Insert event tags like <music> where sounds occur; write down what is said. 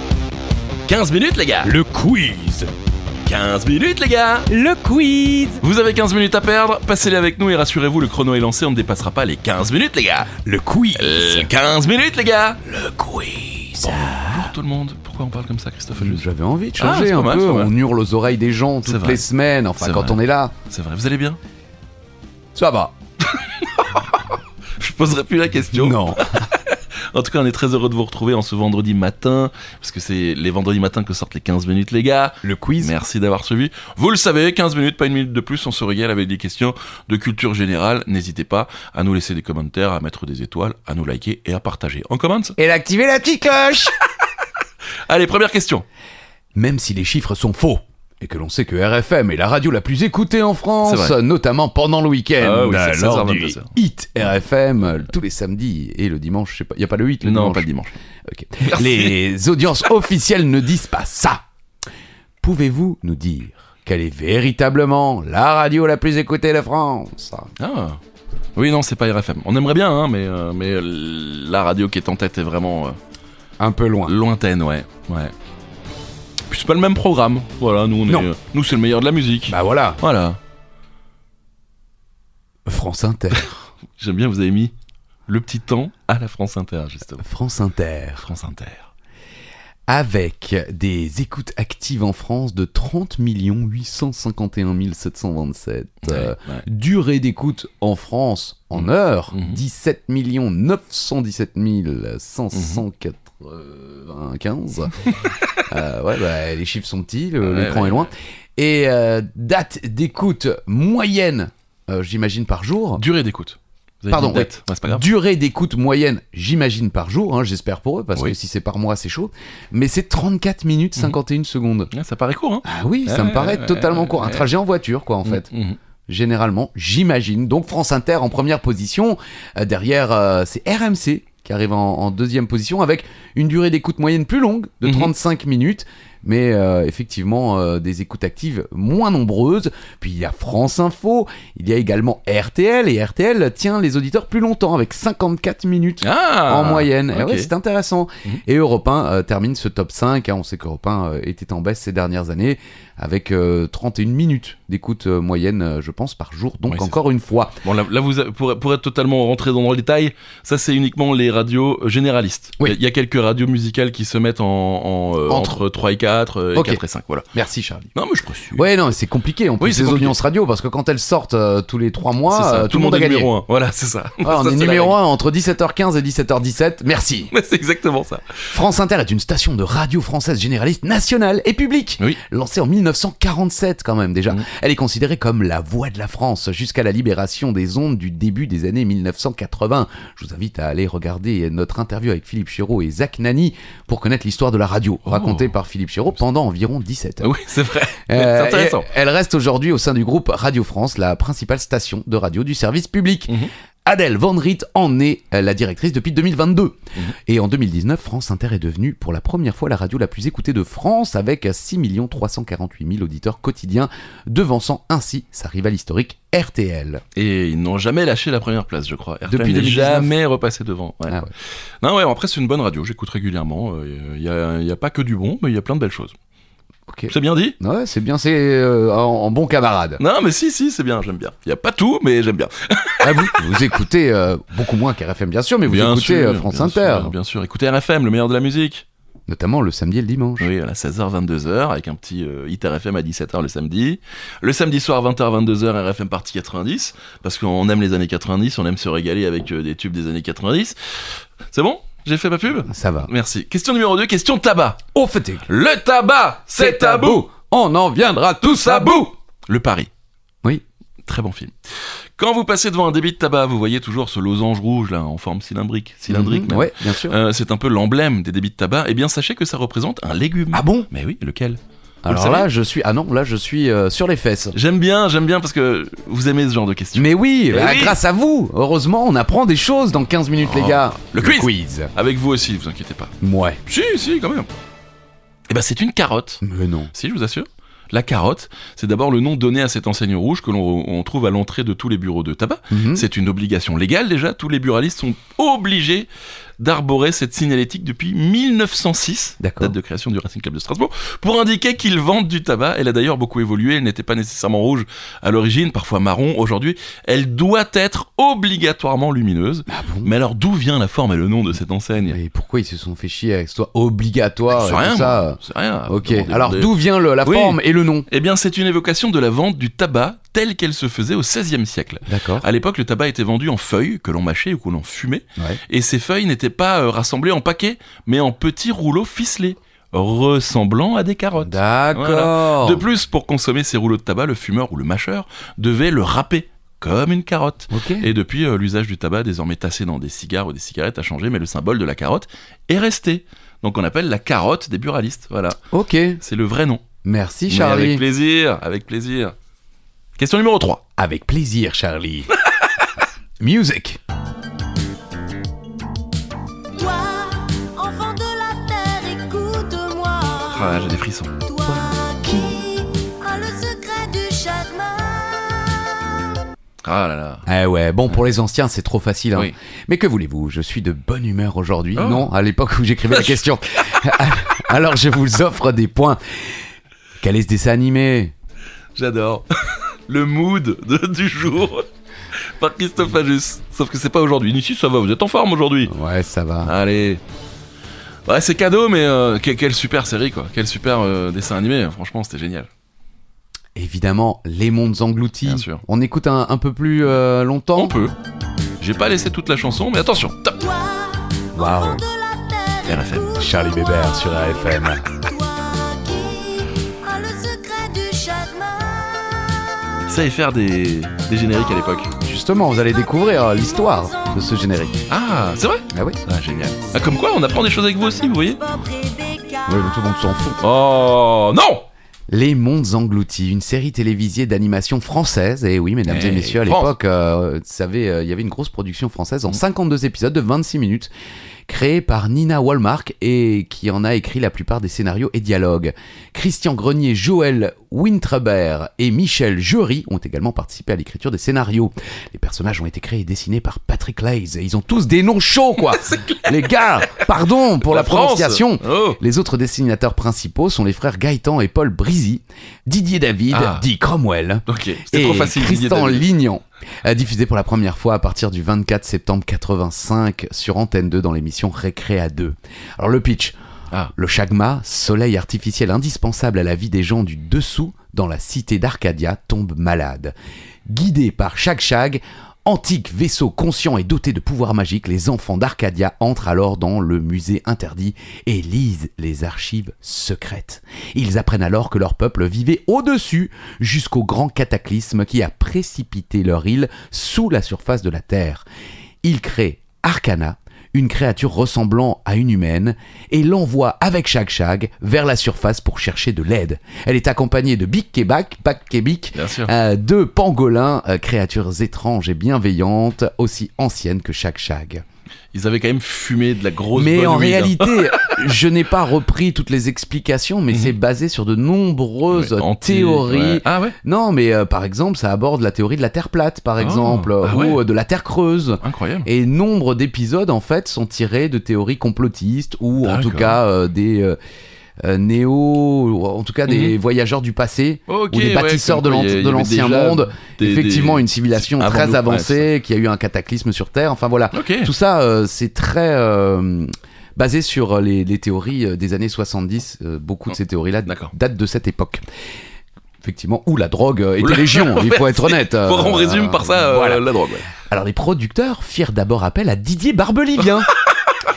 15 minutes, les gars Le quiz 15 minutes, les gars Le quiz Vous avez 15 minutes à perdre, passez-les avec nous et rassurez-vous, le chrono est lancé, on ne dépassera pas les 15 minutes, les gars Le quiz Euh, 15 minutes, les gars Le quiz Bonjour tout le monde, pourquoi on parle comme ça, Christophe Ajus J'avais envie de Ah, c'est changer pas un mal, peu. c'est pas mal. On hurle aux oreilles des gens C'est toutes vrai. les semaines. Enfin, C'est quand vrai. on est là, C'est vrai, vous allez bien ça va. Je poserai plus la question. Non. En tout cas, on est très heureux de vous retrouver en ce vendredi matin, parce que c'est les vendredis matins que sortent les 15 minutes, les gars Le quiz. Merci d'avoir suivi. Vous le savez, 15 minutes, pas une minute de plus, on se régale avec des questions de culture générale. N'hésitez pas à nous laisser des commentaires, à mettre des étoiles, à nous liker et à partager. On commence Et d'activer la petite cloche. Allez, première question. Même si les chiffres sont faux et que l'on sait que RFM est la radio la plus écoutée en C'est France, vrai. notamment pendant le week-end, Ah oui, c'est lors 16h22. du hit RFM euh, tous les samedis et le dimanche. Je sais pas, y a pas le 8 le non, dimanche. pas le dimanche. Ok. Merci. Les audiences officielles ne disent pas ça. Pouvez-vous nous dire quelle est véritablement la radio la plus écoutée de France Ah. Oui, non, c'est pas RFM. On aimerait bien, hein, mais, euh, mais euh, la radio qui est en tête est vraiment euh, Un peu loin. lointaine, ouais. ouais. Puis c'est pas le même programme. Voilà, nous, on est, Non. euh, nous c'est le meilleur de la musique. Bah voilà, Voilà. France Inter. J'aime bien, vous avez mis le petit temps à la France Inter, justement. France Inter. France Inter. Avec des écoutes actives en France de 30 851 727. Ouais, euh, ouais. Durée d'écoute en France en heure, Mhm. 17 917 Mhm. <laughs> 595. Euh, ouais, bah, les chiffres sont petits, le- Ouais, l'écran ouais, est loin. Et euh, date d'écoute moyenne, euh, j'imagine par jour. Durée d'écoute. Vous avez Pardon, dit date. Ouais, c'est pas grave. Durée d'écoute moyenne, j'imagine par jour, hein, j'espère pour eux, parce Oui. que si c'est par mois, c'est chaud. Mais c'est 34 minutes 51 secondes. Ouais, ça paraît court, hein Ah oui, ça Ouais, me paraît ouais, totalement ouais, court. Un ouais. trajet en voiture, quoi, en fait. Mhm. Généralement, j'imagine. Donc France Inter en première position. Euh, derrière, euh, c'est RMC qui arrive en, en deuxième position avec une durée d'écoute moyenne plus longue de Mhm. 35 minutes. Mais euh, effectivement, euh, des écoutes actives moins nombreuses. Puis il y a France Info, il y a également RTL. Et RTL tient les auditeurs plus longtemps avec 54 minutes Ah en moyenne. Et ok. ouais, c'est intéressant. Mhm. Et Europe 1 euh, termine ce top 5. hein. on sait qu'Europe 1 euh, était en baisse ces dernières années avec euh, 31 minutes d'écoute euh, moyenne, euh, je pense, par jour. Donc Ouais, c'est encore une fois, Bon, là, là, vous avez- pour, pour être totalement rentré dans le détail, ça, c'est uniquement les radios euh, généralistes. Oui. Il y a- il y a quelques radios musicales qui se mettent en, en, euh, Entre. entre 3 et 4, euh, et Ok. 4 et 5, voilà. merci Charlie. Non, mais je précise. Ouais, non, c'est compliqué. En Oui, plus, c'est les compliqué. audiences radio, parce que quand elles sortent euh, tous les 3 C'est mois, ça, euh, tout le monde a est gagné. numéro 1. Voilà, c'est ça. Ouais, <laughs> on Ça, est c'est la numéro règle. 1 entre 17h15 et 17h17. Merci. Mais c'est exactement ça. France Inter est une station de radio française généraliste nationale et publique. Oui. Lancée en 1947 quand même déjà. Mhm. Elle est considérée comme la voix de la France jusqu'à la libération des ondes du début des années 1980. Je vous invite à aller regarder notre interview avec Philippe Chéreau et Zach Nani pour connaître l'histoire de la radio Oh. racontée par Philippe Chéreau pendant environ 17 heures. Oui, c'est vrai. Euh, c'est intéressant. et- Elle reste aujourd'hui au sein du groupe Radio France, la principale station de radio du service public. Mhm. Adèle Van Riet en est euh, la directrice depuis 2022. Mhm. Et en 2019, France Inter est devenue pour la première fois la radio la plus écoutée de France avec 6 348 000 auditeurs quotidiens, devançant ainsi sa rivale historique RTL. Et ils n'ont jamais lâché la première place, je crois. RTL Depuis n'est 2019. jamais repassé devant. Ouais. Ah ouais. Non, ouais, après, c'est une bonne radio, j'écoute régulièrement. Il n'y a, pas que du bon, mais il y a plein de belles choses. Ok. C'est bien dit Ouais, c'est bien, c'est euh, en, en <laughs> bon camarade. Non, mais si, si, c'est bien, j'aime bien. Il n'y a pas tout, mais j'aime bien. Ah, vous, vous écoutez euh, beaucoup moins qu'RFM, bien sûr, mais vous bien écoutez sûr, euh, France bien Inter, sûr, bien sûr, écoutez RFM, le meilleur de la musique. notamment le samedi et le dimanche. Oui, à la 16h, 22h, avec un petit euh, hit RFM à 17h le samedi. Le samedi soir, 20h, 22h, RFM Party 90, parce qu'on aime les années 90, on aime se régaler avec euh, des tubes des années 90. C'est bon J'ai fait ma pub Ça va. Merci. Question numéro 2, question tabac. Au fait, Le tabac, c'est tabou On en viendra tous à bout. Le Paris. Oui. Très bon film. Quand vous passez devant un débit de tabac, vous voyez toujours ce losange rouge là en forme cylindrique. Cylindrique, Mhm, même. Ouais, bien sûr. Euh, c'est un peu l'emblème des débits de tabac. Eh bien, sachez que ça représente un légume. Ah bon Mais oui, lequel le Alors savez là, je suis. Ah non, là, je suis euh, sur les fesses. J'aime bien, j'aime bien parce que vous aimez ce genre de questions. Mais oui, Eh bah, oui. grâce à vous. Heureusement, on apprend des choses dans 15 minutes, les Oh, gars. le quiz. Avec vous aussi, vous inquiétez pas. Ouais. Mm. Si, si, quand même. Eh ben, c'est une carotte. Mais non. Si, je vous assure. La carotte, c'est d'abord le nom donné à cette enseigne rouge que l'on on trouve à l'entrée de tous les bureaux de tabac. Mhm. C'est une obligation légale déjà, tous les buralistes sont obligés d'arborer cette signalétique depuis 1906, D'accord. date de création du Racing Club de Strasbourg, pour indiquer qu'ils vendent du tabac. Elle a d'ailleurs beaucoup évolué, elle n'était pas nécessairement rouge à l'origine, parfois marron. Aujourd'hui, elle doit être obligatoirement lumineuse. Ah bon Mais alors d'où vient la forme et le nom de cette enseigne Mais pourquoi ils se sont fait chier avec toi obligatoire C'est et rien, tout Ah, ça C'est rien. Ok, Demandez- alors demandez- d'où vient le- la Oui. forme et le nom Eh bien, c'est une évocation de la vente du tabac telle qu'elle se faisait au XVIe siècle. D'accord. À l'époque, le tabac était vendu en feuilles que l'on mâchait ou que l'on fumait, Ouais. et ces feuilles n'étaient pas euh, rassemblées en paquets, mais en petits rouleaux ficelés, ressemblant à des carottes. D'accord. De plus, pour consommer ces rouleaux de tabac, le fumeur ou le mâcheur devait le râper, comme une carotte. Ok. Et depuis, euh, l'usage du tabac, désormais tassé dans des cigares ou des cigarettes, a changé, mais le symbole de la carotte est resté. Donc on appelle la carotte des buralistes, voilà. Ok. C'est le vrai nom. Merci Mais Avec Charlie. plaisir, avec plaisir. Question numéro 3. Avec <laughs> plaisir Charlie. Music. Toi, enfant de la terre, écoute-moi. Ah, j'ai des frissons. Toi qui as le secret du chagrin. Ah là là. Eh ouais, bon pour les anciens c'est trop facile. hein. Oui. Mais que voulez-vous, je suis de bonne humeur aujourd'hui. Oh. Non, à l'époque où j'écrivais <laughs> la question. Alors je vous offre des points. Quel est ce dessin animé J'adore. <laughs> Le mood de- du jour <laughs> par Christophe Agius. Sauf que c'est pas aujourd'hui. Ni si ça va, vous êtes en forme aujourd'hui. Ouais, ça va. Allez. Ouais, c'est cadeau, mais euh, que- quelle super série, quoi. Quel super euh, dessin animé. Franchement, c'était génial. Évidemment, Les Mondes Engloutis. Bien sûr. On écoute un, un peu plus euh, longtemps. On peut. J'ai pas laissé toute la chanson, mais attention. Top. Toi, enfant Waouh. de la terre, RFM. écoute-moi. Charlie Bébert sur AFM. Toi qui as le secret du chagrin. Ça et faire des, des génériques à l'époque. Justement, vous allez découvrir euh, l'histoire de ce générique. Ah, c'est vrai Ah oui Ah, génial. Ah, comme quoi, on apprend des choses avec vous aussi, vous voyez Bob Rebecca. Oui, mais tout le monde s'en fout. Oh non Les Mondes Engloutis, une série télévisée d'animation française. Et oui, mesdames et Eh, messieurs, à France. Mm. l'époque, euh, vous savez, euh, il y avait une grosse production française en 52 épisodes de 26 minutes, créée par Nina Walmark et qui en a écrit la plupart des scénarios et dialogues. Christian Grenier, Joël Wintrebert et Michel Jury ont également participé à l'écriture des scénarios. Les personnages ont été créés et dessinés par Patrick Lays. Et ils ont tous des noms chauds, <laughs> quoi Les gars, pardon pour la, France. prononciation Oh les autres dessinateurs principaux sont les frères Gaëtan et Paul Brisy, Didier David, Ah. dit Cromwell, Ok, c'était et trop facile. Didier Tristan David. Lignan. Euh, Diffusé pour la première fois à partir du 24 septembre 85 sur Antenne 2 dans l'émission Récréa 2. Alors le pitch. Ah. Le chagma, soleil artificiel indispensable à la vie des gens du dessous dans la cité d'Arcadia, tombe malade. Guidés par Shag-Shag, antique vaisseau conscient et doté de pouvoirs magiques, les enfants d'Arcadia entrent alors dans le musée interdit et lisent les archives secrètes. Ils apprennent alors que leur peuple vivait au-dessus jusqu'au grand cataclysme qui a précipité leur île sous la surface de la Terre. Ils créent Arcana, une créature ressemblant à une humaine, et l'envoie avec Shag-Shag vers la surface pour chercher de l'aide. Elle est accompagnée de Big Kebak, Bak Kebik, Bien sûr. euh, deux pangolins, euh, créatures étranges et bienveillantes, aussi anciennes que Shag-Shag. Ils avaient quand même fumé de la grosse Mais bonne en weed, hein. <laughs> réalité, je n'ai pas repris toutes les explications, mais Mhm. c'est basé sur de nombreuses Ouais, anti- théories. ouais. Ah ouais Non, mais euh, par exemple, ça aborde la théorie de la Terre plate, par Ah, exemple, ah ou ouais. euh, de la Terre creuse. Incroyable. Et nombre d'épisodes, en fait, sont tirés de théories complotistes ou en D'accord. tout cas euh, des euh, euh, néo, ou en tout cas des Mhm. voyageurs du passé. Ok, ou des ouais, bâtisseurs comme de quoi, l'an- il y de avait l'ancien déjà monde, des- Effectivement, des- une civilisation avant très nous, avancée qui a eu un cataclysme sur Terre. Enfin voilà, Ok. tout ça, euh, c'est très euh, basé sur euh, les, les théories euh, des années 70. Euh, beaucoup de ces théories-là D'accord. datent de cette époque. Effectivement, où la drogue euh, Oula. était légion, <laughs> il faut être honnête. Faut qu'on Euh, résume par ça euh, voilà. la drogue. ouais. Alors les producteurs firent d'abord appel à Didier Barbelivien <laughs>